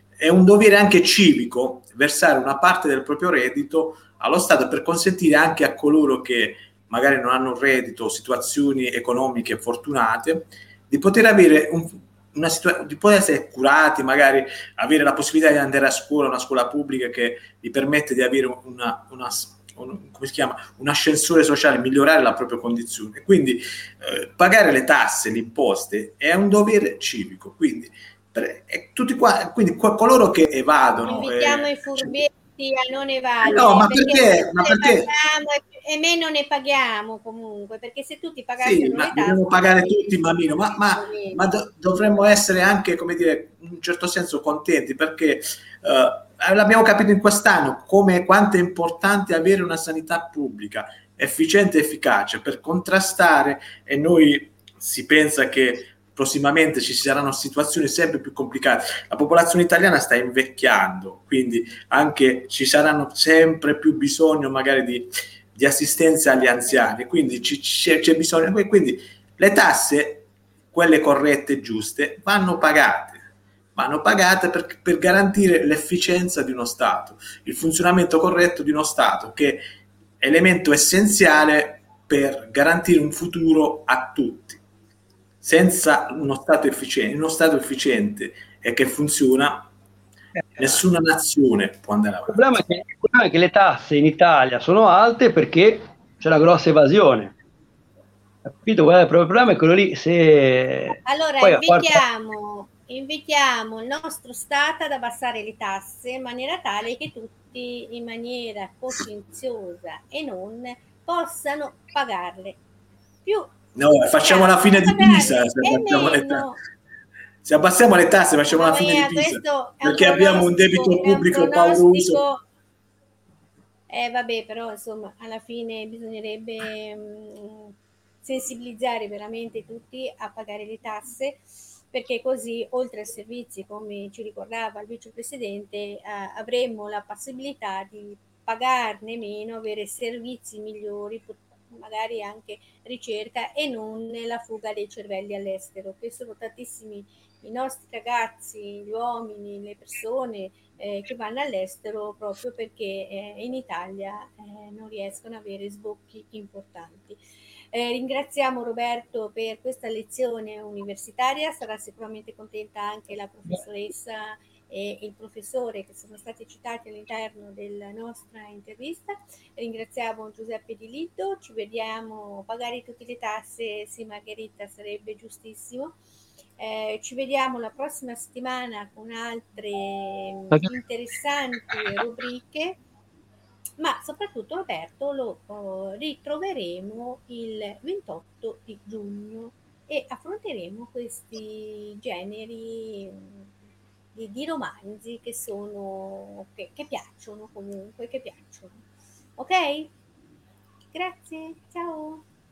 è un dovere anche civico versare una parte del proprio reddito allo Stato per consentire anche a coloro che magari non hanno un reddito o situazioni economiche fortunate di poter avere un, una situazione di poter essere curati, magari avere la possibilità di andare a scuola, una scuola pubblica che gli permette di avere una, una un, come si chiama, un ascensore sociale, migliorare la propria condizione. Quindi eh, pagare le tasse, le imposte è un dovere civico. Quindi, per, tutti qua, quindi coloro che evadono... Invitiamo eh, i furbetti a non evadere. No, ma perché? perché ma perché? e meno ne paghiamo comunque, perché se tutti pagassero sì, ma dobbiamo pagare tutti, ma ma, ma, ma do, dovremmo essere anche, come dire, in un certo senso contenti, perché uh, l'abbiamo capito in quest'anno, come quanto è importante avere una sanità pubblica efficiente e efficace per contrastare e noi si pensa che prossimamente ci saranno situazioni sempre più complicate. La popolazione italiana sta invecchiando, quindi anche ci saranno sempre più bisogno magari di, di assistenza agli anziani, quindi ci, c'è, c'è bisogno, quindi le tasse, quelle corrette e giuste, vanno pagate. Vanno pagate per, per, garantire l'efficienza di uno Stato, il funzionamento corretto di uno Stato, che è elemento essenziale per garantire un futuro a tutti senza uno Stato efficiente, uno Stato efficiente e che funziona, nessuna nazione può andare avanti. Il problema, che, il problema, è che, le tasse in Italia sono alte perché c'è una grossa evasione. Capito? Guarda, il problema è quello lì. Se allora, invitiamo, invitiamo il nostro Stato ad abbassare le tasse in maniera tale che tutti in maniera coscienziosa e non possano pagarle più. No, facciamo la fine di Pisa. Se, se abbassiamo le tasse facciamo la fine di Pisa. Perché abbiamo un debito pubblico pauroso. Eh vabbè, però insomma, alla fine bisognerebbe mh, mm, sensibilizzare veramente tutti a pagare le tasse perché così oltre ai servizi, come ci ricordava il vicepresidente, eh, avremmo la possibilità di pagarne meno, avere servizi migliori, magari anche ricerca e non la fuga dei cervelli all'estero, che sono tantissimi i nostri ragazzi, gli uomini, le persone eh, che vanno all'estero proprio perché eh, in Italia eh, non riescono ad avere sbocchi importanti. Eh, ringraziamo Roberto per questa lezione universitaria, sarà sicuramente contenta anche la professoressa e il professore che sono stati citati all'interno della nostra intervista. Ringraziamo Giuseppe Di Lito, ci vediamo pagare tutte le tasse, sì Margherita sarebbe giustissimo. Eh, ci vediamo la prossima settimana con altre interessanti rubriche ma soprattutto Roberto lo oh, ritroveremo il 28 di giugno e affronteremo questi generi di, di romanzi che sono che, che piacciono comunque che piacciono. Ok? Grazie ciao